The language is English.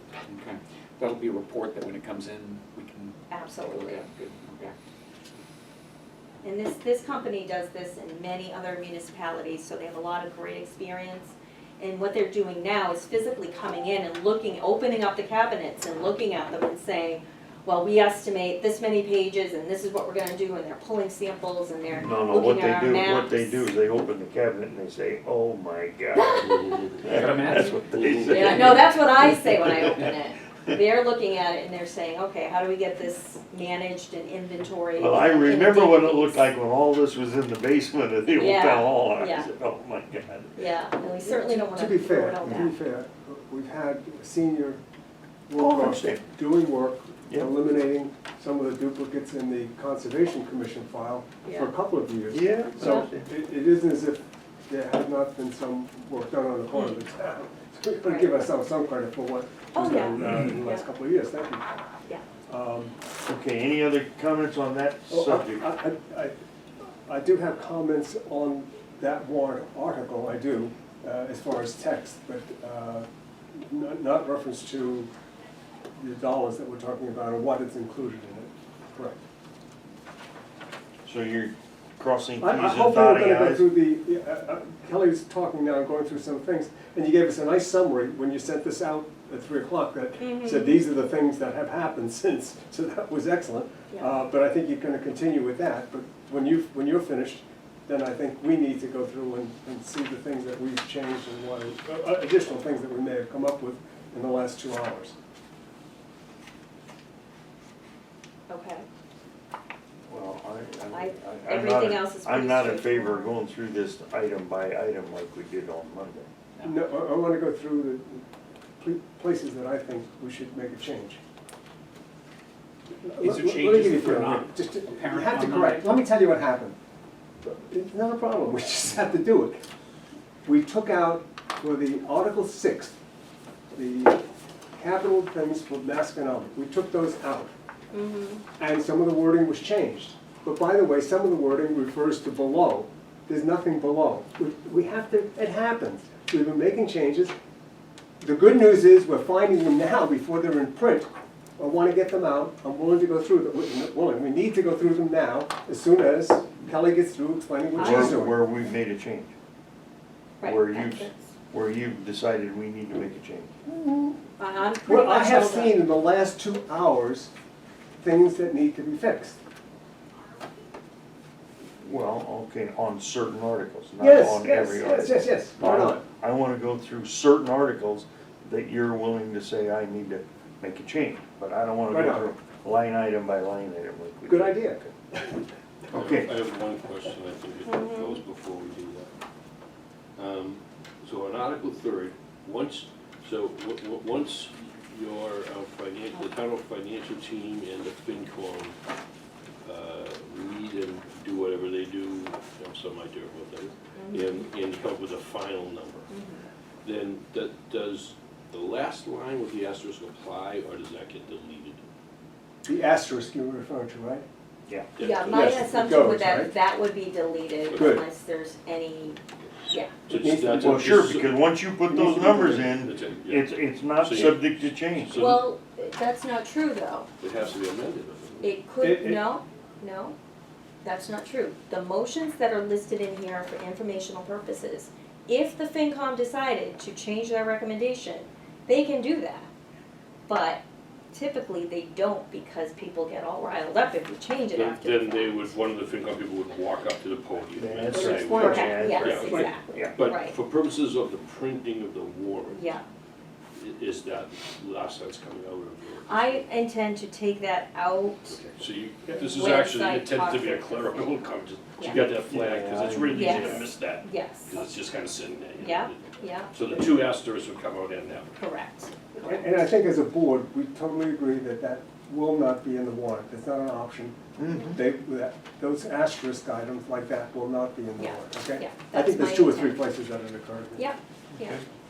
Okay, that'll be a report that when it comes in, we can take a look Absolutely. at, good, okay. And this, this company does this in many other municipalities, so they have a lot of great experience. And what they're doing now is physically coming in and looking, opening up the cabinets and looking at them and saying, well, we estimate this many pages and this is what we're gonna do, and they're pulling samples and they're No, no, what looking they at our do, what they maps. do is they open the cabinet and they say, oh my god. Got a map? That's what they They're like, say. no, that's what I say when I open it. They're looking at it and they're saying, okay, how do we get this managed and inventory? Well, I remember what it looked like when all this was in the basement of the Yeah, old town hall, and yeah. I said, oh my god. Yeah, and we certainly don't wanna To be fair, throw it out to be there. fair, we've had senior Oh, I workers understand. doing work, Yeah. eliminating some of the duplicates in the Conservation Commission file for Yeah. a couple of years. Yeah. So it, it isn't as if there had not been some work done on the part of the town. So we've got to give ourselves some credit for what Oh, was done yeah. uh, in the last Yeah. couple of years, thank you. Um, Okay, any other comments on that Oh, I- subject? I, I, I- I do have comments on that warrant article, I do, uh, as far as text, but uh, not, not reference to the dollars that we're talking about or what is included in it. Correct. So you're crossing Ts I- I and hopefully we're dotting gonna go Is? through the, uh, uh, Kelly's talking now, going through some things, and you gave us a nice summary when you sent this out at three o'clock that said, these are the things that have happened since, so that was excellent. Yeah. Uh, But I think you're gonna continue with that, but when you, when you're finished, then I think we need to go through and, and see the things that we've changed and what, uh, uh, additional things that we may have come up with in the last two hours. Okay, Well, I, I- I, I- I'm not, everything in- else is pretty I'm not in favor of straightforward. going through this item by item like we did on Monday. No, I, I wanna go through the pl- places that I think we should make a change. These are Let- let- let me changes give you that were a- not just- You apparent have to on Monday. correct, let me tell you what happened. It's not a problem, we just have to do it. We took out for the Article Six, the capital things for Masconomet, we took those out. And some of the wording was changed. But by the way, some of the wording refers to below. There's nothing below. We- We have to, it happens. We've been making changes. The good news is we're finding them now before they're in print. I want to get them out. I'm willing to go through them. We're not Willing, we need to go through them now as soon as Kelly gets through explaining what she's Where, doing. where we've made a change, right. Were you- that's- where you've decided we need to make a change. I- I'm pretty What I much have all done. seen in the last two hours, things that need to be fixed. Well, okay, on certain articles, not Yes, on yes, every yes, article. yes, yes. Why not? I wanna go through certain articles that you're willing to say I need to make a change, but I don't wanna Why go not? through line item by line item like we did. Good idea. Okay. I have one question, I think it goes before we do that. Um, So on Article third, once, so, w- w- once your financial, the town financial team and the FinCom uh, meet and do whatever they do, I have some idea of what Mm-hmm. they, and, and come up with a final number, then that, does the last line with the asterisk apply, or does that get deleted? The asterisk you were referring to, right? Yeah. Yeah, so my Yes, it assumption goes, would that, right? that would be deleted Good. unless there's any, yeah, It needs to- that's- Well, sure, so- because once you put It needs those to be numbers deleted. in, That's it, yeah. it's, it's not So you- subject to change. So- well, that's not true though. It has to be amended, doesn't it? It could, It- it- no, no, that's not true. The motions that are listed in here are for informational purposes, if the FinCom decided to change their recommendation, they can do that. But typically, they don't because people get all riled up if we change it Then, after the then fact. they would, one of the FinCom people would walk up to the podium and That's say. right. "Well, Okay. Correct, Yeah, yes, right. exactly, Yeah. But Right. for purposes of the printing of the warrant. yeah. i- Is that last sentence coming out of your? I intend to take that out. Okay, So you, this is Website actually intended to be a process. clerical comment, you Yeah. got that flag, because it's really easy to Yes. miss that, Yes, because it's just kind of sitting there. you know. Yeah. yeah, So the two asterisks would come out in that. correct. And and I think as a board, we totally agree that that will not be in the warrant, that's not an option. Mhm. They, that, those asterisk items like that will not be in the Yeah, warrant, okay? yeah, I that's think my there's two or three intent. places that it occurred. Yep, yeah.